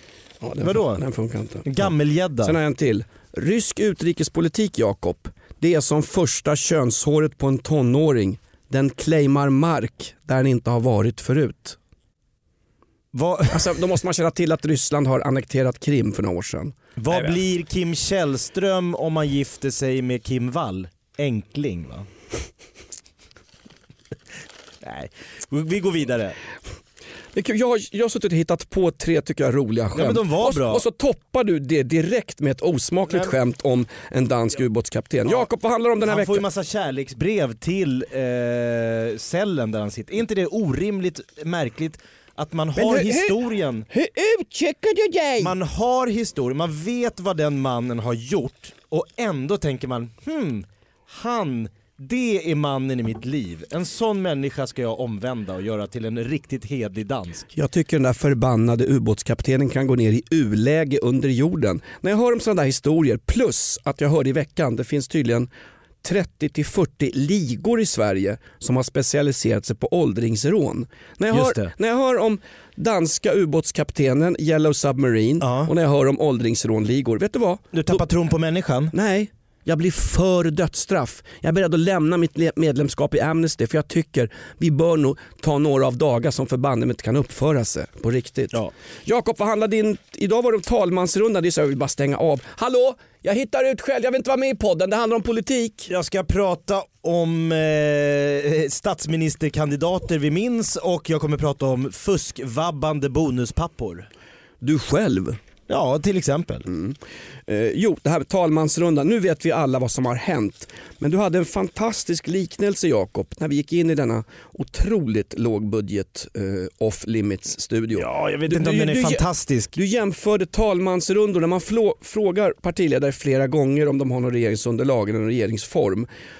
Ja, den Vadå? fun- Den funkar inte. Sen har Gammelgädda. jag en till. Rysk utrikespolitik, Jakob, det är som första könshåret på en tonåring. Den claimar mark där den inte har varit förut. Vad, Alltså, då måste man känna till att Ryssland har annekterat Krim för några år sedan. vad blir Kim Källström om man gifter sig med Kim Wall? Enkling va? Nej, vi går vidare. Det är kul. Jag, har- jag har suttit och hittat på tre tycker jag roliga skämt. men de var och, så- bra. och så toppar du det direkt med ett osmakligt Nej, skämt om en dansk ubåtskapten. Jakob, vad handlar det om den här Han får ju veckan? massa kärleksbrev till eh, cellen där han sitter. Är inte det orimligt märkligt att man har hur- hur- historien Hur uttrycker du dig? Man har historia, man vet vad den mannen har gjort och ändå tänker man hmm, han, det är mannen i mitt liv. En sån människa ska jag omvända och göra till en riktigt hedlig dansk. Jag tycker den där förbannade ubåtskaptenen kan gå ner i u-läge under jorden. När jag hör om sådana där historier, plus att jag hörde i veckan, det finns tydligen 30-40 ligor i Sverige som har specialiserat sig på åldringsrån. När jag, Just hör, det. när jag hör om danska ubåtskaptenen Yellow Submarine Ja. och när jag hör om åldringsrånligor, vet du vad? Du tappar tron på människan. Nej, jag blir för dödsstraff. Jag är beredd att lämna mitt le- medlemskap i Amnesty för jag tycker vi bör nog ta några av dagar som förbandet inte kan uppföra sig på riktigt. Ja. Jakob, vad handlar din... Idag var det om talmansrundan, det är så jag vill bara stänga av. Hallå, jag hittar ut själv, jag vill inte vara med i podden, det handlar om politik. Jag ska prata om eh, statsministerkandidater vi minns och jag kommer prata om fuskvabbande bonuspappor. Du själv? Ja, till exempel. Eh, jo, det här med talmansrundan. Nu vet vi alla vad som har hänt. Men du hade en fantastisk liknelse Jakob när vi gick in i denna otroligt lågbudget eh, off limits studio. Ja, jag vet Du- inte om du- den är du- fantastisk. Du jämförde talmansrundor när man flå- frågar partiledare flera gånger om de har någon regeringsunderlag eller någon regeringsform.